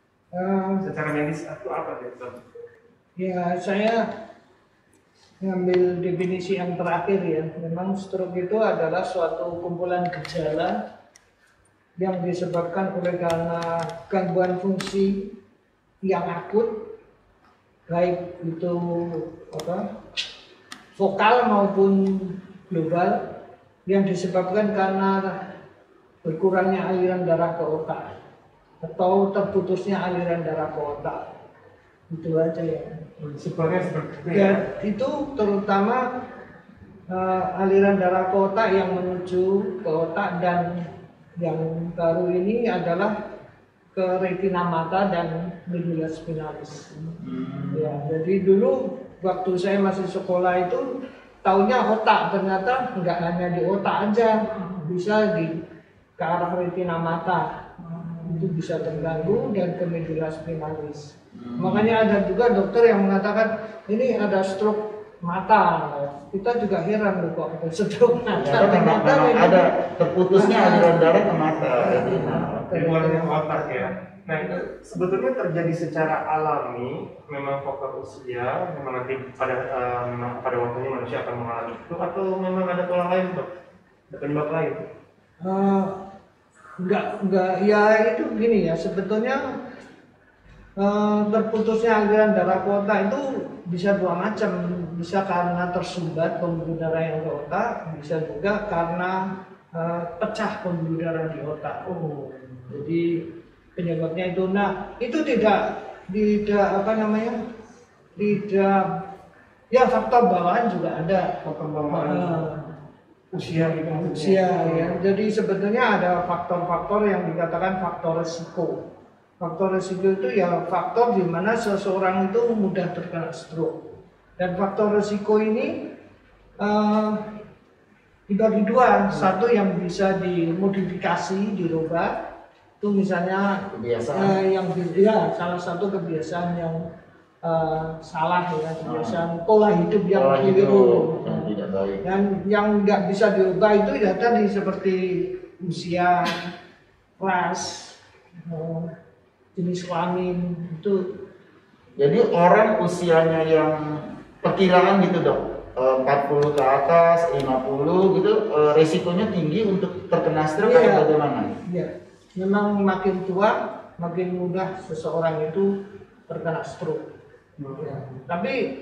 Eh, secara medis itu apa dokter? ya saya ngambil definisi yang terakhir ya. Memang stroke itu adalah suatu kumpulan gejala yang disebabkan oleh karena gangguan fungsi yang akut baik itu apa vokal maupun global yang disebabkan karena berkurangnya aliran darah ke otak atau terputusnya aliran darah ke otak itu aja ya Simpelnya seperti itu ya. itu terutama eh, aliran darah ke otak yang menuju ke otak dan yang baru ini adalah ke retina mata dan medula spinalis. Ya, jadi dulu waktu saya masih sekolah itu taunya otak ternyata nggak hanya di otak aja bisa di ke arah retina mata itu bisa terganggu dan ke medula spinalis. Makanya ada juga dokter yang mengatakan ini ada stroke mata. Kita juga heran loh kok ada stroke mata. Ternyata memang, Ternyata ada terputusnya Ah. aliran darah ke mata. Di luar otak ya. Nah itu sebetulnya terjadi secara alami, memang faktor usia, memang nanti pada eh, memang pada waktunya manusia akan mengalami itu, atau memang ada pola lain dok, ada penyebab lain. Eh, enggak enggak ya itu gini ya sebetulnya eh, terputusnya aliran darah ke otak itu bisa dua macam. Bisa karena tersumbat pembuluh darah yang ke otak bisa juga karena eh, pecah pembuluh darah di otak oh. Jadi penyebabnya itu. Nah itu tidak tidak apa namanya tidak ya faktor bawaan juga ada. Faktor bawaan. Eh, usia gitu usia ya. Jadi sebetulnya ada faktor-faktor yang dikatakan faktor resiko. Faktor resiko itu ya faktor di mana seseorang itu mudah terkena stroke. Dan faktor resiko ini eh, dibagi dua. Satu yang bisa dimodifikasi, dirubah. Itu misalnya kebiasaan. eh, yang ya salah satu kebiasaan yang eh, salah ya kebiasaan pola hidup yang Pola hidup keliru. yang tidak baik. Dan yang nggak bisa diubah itu ya tadi seperti usia, ras, eh, jenis kelamin itu Jadi orang usianya yang perkiraan gitu dok, eh, 40 ke atas, 50 gitu, eh, resikonya tinggi untuk terkena stroke Iya. atau bagaimana? ya memang makin tua makin mudah seseorang itu terkena stroke. Tapi